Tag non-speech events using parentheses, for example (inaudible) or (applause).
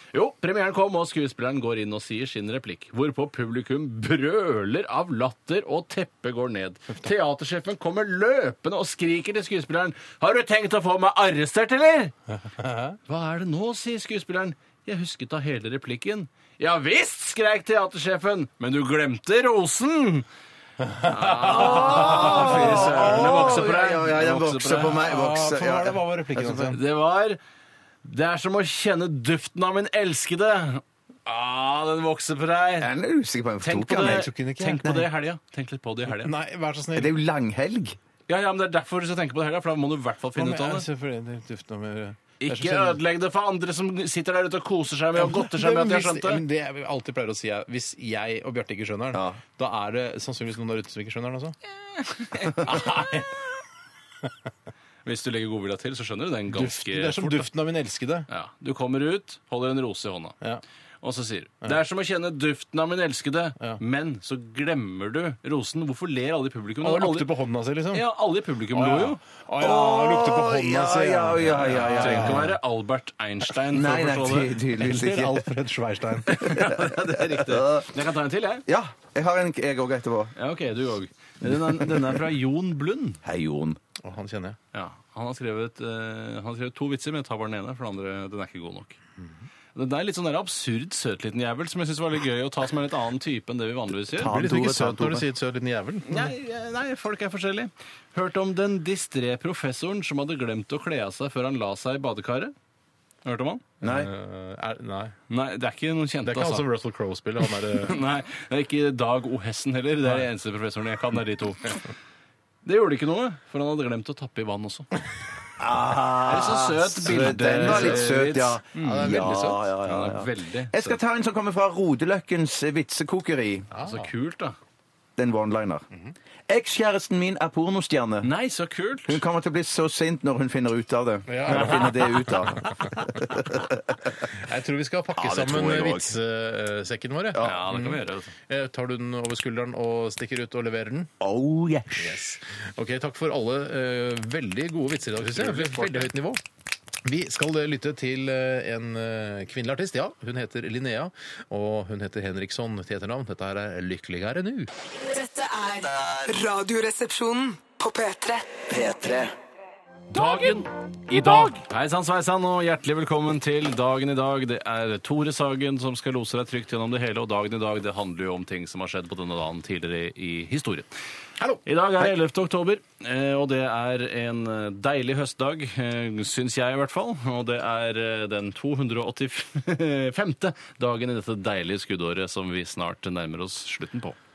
Jo, premieren kom, og skuespilleren går inn og sier sin replikk. Hvorpå publikum brøler av latter, og teppet går ned. Teatersjefen kommer løpende og skriker til skuespilleren Har du tenkt å få meg arrestert, eller? Hva er det nå, sier skuespilleren. Jeg husket da hele replikken. Ja visst, skrek teatersjefen, men du glemte rosen! Ah, Fy søren, det vokser på deg. Ja, ja, Det den vokser på meg. Ja, Vokser, for ja, hva er det- hva var replikken hans igjen? Det var Det er som å kjenne duften av min elskede. Ah, den vokser på deg. Jeg er usikker på om jeg Tenk tok på den. det, jeg. tok den ikke, tenk på nei. det i helga. Tenk litt på det i helga. Nei, vær så snill. Det er jo langhelg. Ja, ja, men det er derfor du skal tenke på det i helga, for da må du i hvert fall finne ut av det. Ikke ødelegg det for andre som sitter der ute og koser seg med og godter seg med at de har skjønt det. Men det jeg alltid pleier å si er hvis jeg og Bjarte ikke skjønner den, Ja. da er det sannsynligvis noen der ute som ikke skjønner den også. Hvis du legger godvilja til, så skjønner du den Duften, det ganske er som fort. da. duften av min elskede. Ja, du kommer ut, holder en rose i hånda. Ja. Og så sier du Det er som å kjenne duften av min elskede, Ja. men så glemmer du rosen. Hvorfor ler alle i publikum? Alle Alle- lukter på hånda si, liksom. Ja, alle i publikum Å, lo ja. jo. Å, ja, lukter på hånda si. ja, ja, ja, Det ja, trenger ikke å ja. være Albert Einstein Nei, for nei, å forstå (laughs) det. tydeligvis Eller ikke. Alfred Schweirstein. det er riktig. Jeg kan ta en til, jeg. Ja, jeg har en jeg òg etterpå. Ja, ok, du òg. Denne, denne er fra Jon Blund. Hei, Jon. Å, han kjenner jeg. Ja, han har, skrevet, eh, han har skrevet to vitser, men jeg tar bare den ene, for den andre den er ikke god nok. Det er litt sånn der absurd søt liten jævel, som jeg syns var litt gøy å ta som en litt annen type enn det vi vanligvis gjør. Ta Blir liksom Tore, ikke ta søt når Tore. du sier søt liten jævel. Nei, eh, nei, folk er forskjellige. Hørt om den distré professoren som hadde glemt å kle av seg før han la seg i badekaret? Hørt om han? Nei. Eh, er, nei. Nei, det er ikke noen kjente, Det er altså. ikke han som Russell Crowe spiller. Han er, (laughs) eh, (laughs) Nei, det er ikke Dag O. Hessen heller. Det er de eneste professorene jeg kan. Det er de to. Det gjorde ikke noe, for han hadde glemt å tappe i vann (laughs) også. er så Ah, søt bilde. Den var litt søt, ja. Mm, den er veldig søt. Ja, ja, ja, Den ja. er veldig Jeg skal søt. ta en som kommer fra Rodeløkkens eh, vitsekokeri. Så kult, da. Den one-liner. Ekskjæresten min er pornostjerne. Nei, så kult! Hun kommer til å bli så sint når hun finner ut av det. Ja. Når hun finner det ut av. jeg tror vi skal pakke Ja, det tror sammen jeg også. vitsesekken vår. jeg. Ja, det kan vi gjøre. Altså. Eh, Tar du den over skulderen og stikker ut og leverer den? Oh yes. Ok, Takk for alle eh, veldig gode vitser i dag, syns jeg. Veldig høyt nivå. Vi skal eh, lytte til eh, en eh, kvinnelig artist. Ja, hun heter Linnea. Og hun heter Henriksson til etternavn. Dette her er 'Lykkeligere nu'. Dette er Radioresepsjonen på P3. P3 Dagen i dag! Hei sann, sveisann, og hjertelig velkommen til Dagen i dag. Det er Tore Sagen som skal lose deg trygt gjennom det hele, og dagen i dag det handler jo om ting som har skjedd på denne dagen tidligere i historien. Hallo. I dag er det 11. oktober, eh, og det er en eh, deilig høstdag, eh, syns jeg i hvert fall. Og det er eh, den 285. (laughs) dagen i dette deilige skuddåret som vi snart nærmer oss slutten på.